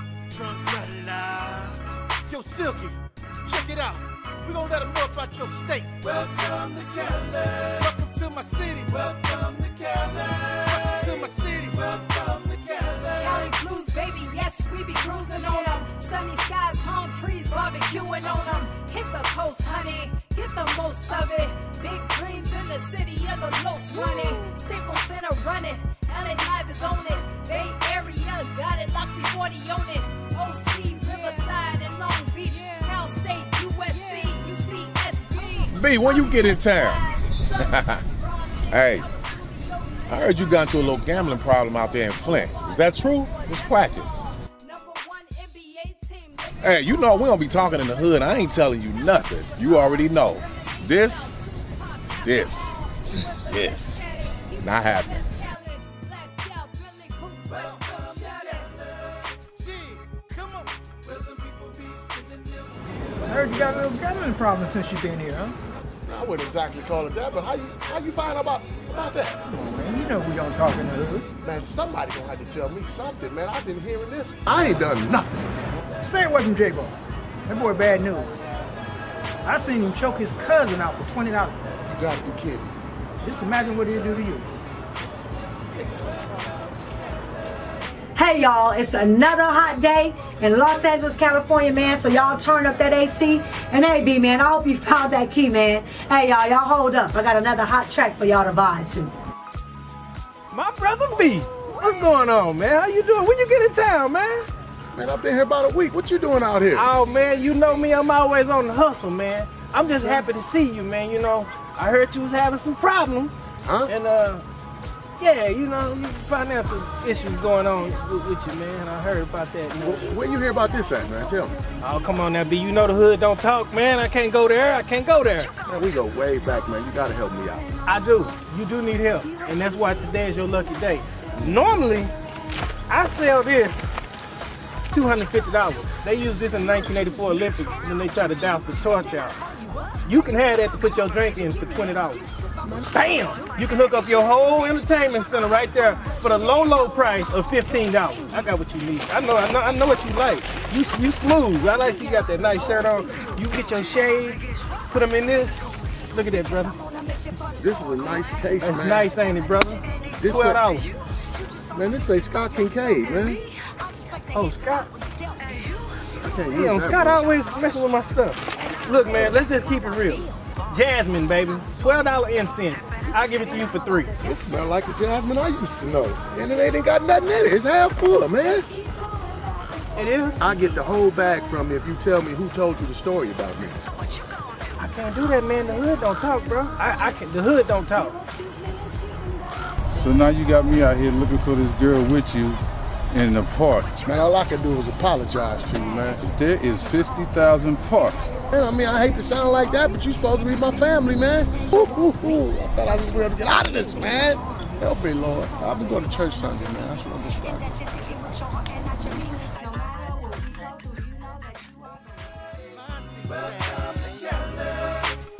Trunk Yo, Silky, check it out. We gonna let them know about your state. Welcome to Cali. Welcome to my city. Welcome to Cali. Yes, we be cruising on them. Sunny skies, palm trees, barbecuing on them. Hit the coast, honey, get the most of it. Big dreams in the city of the Los money. Staples Center running, LA Live is on it. Bay Area got it, locked 40 on it. OC, Riverside, and Long Beach, Cal State, USC, UCSB. B, when you get in town? hey, I heard you got into a little gambling problem out there in Flint. Is that true? It's quacking. Hey, you know we don't be talking in the hood. I ain't telling you nothing. You already know. This, this, this, not happening. I heard you got a little gambling problem since you've been here, huh? I wouldn't exactly call it that, but how you how you find out about about that? Come on, man. You know we don't talk in the hood. Man, somebody gonna have to tell me something, man. I've been hearing this. I ain't done nothing. Stay away from J-Bo. That boy bad news. I seen him choke his cousin out for twenty dollars. You gotta be kidding. Just imagine what he'll do to you. Hey y'all, it's another hot day in Los Angeles, California, man. So y'all turn up that AC. And hey, B, man, I hope you found that key, man. Hey y'all, y'all hold up. I got another hot track for y'all to vibe to. My brother B, what's going on, man? How you doing? When you get in town, man? Man, I've been here about a week. What you doing out here? Oh man, you know me. I'm always on the hustle, man. I'm just happy to see you, man. You know, I heard you was having some problems. Huh? And uh, yeah, you know, financial issues going on with, with, you, man. I heard about that. Where you hear about this at, man? Tell me. Oh, come on now, B. You know the hood don't talk, man. I can't go there. I can't go there. Man, we go way back, man. You gotta help me out. I do. You do need help, and that's why today is your lucky day. Normally, I sell this $250. They used this in the 1984 Olympics when they tried to douse the torch out. You can have that to put your drink in for $20. Bam! You can hook up your whole entertainment center right there for the low, low price of $15. I got what you need. I know, I know, I know what you like. You, you smooth. I like you got that nice shirt on. You get your shades, put them in this. Look at that, brother. This is a nice case, That's man. nice, ain't it, brother? This Twelve a- dollars. Man, this say Scott Kincaid, man. Oh, oh, Scott. I can't Damn, Scott one. always messing with my stuff. Look, man, let's just keep it real. Jasmine, baby, twelve dollar incense. I'll give it to you for three. This smell like the jasmine I used to know. And it ain't even got nothing in it. It's half full, man. It is. I'll get the whole bag from you if you tell me who told you the story about me. I can't do that, man. The hood don't talk, bro. I, I can. The hood don't talk. So now you got me out here looking for this girl with you in the park. Man, all I can do is apologize to you, man. There is 50,000 parks. Man, I mean, I hate to sound like that, but you're supposed to be my family, man. Ooh, ooh, ooh. I thought I was going to get out of this, man. Help me, Lord. I've been going to church Sunday, man. That's what I'm just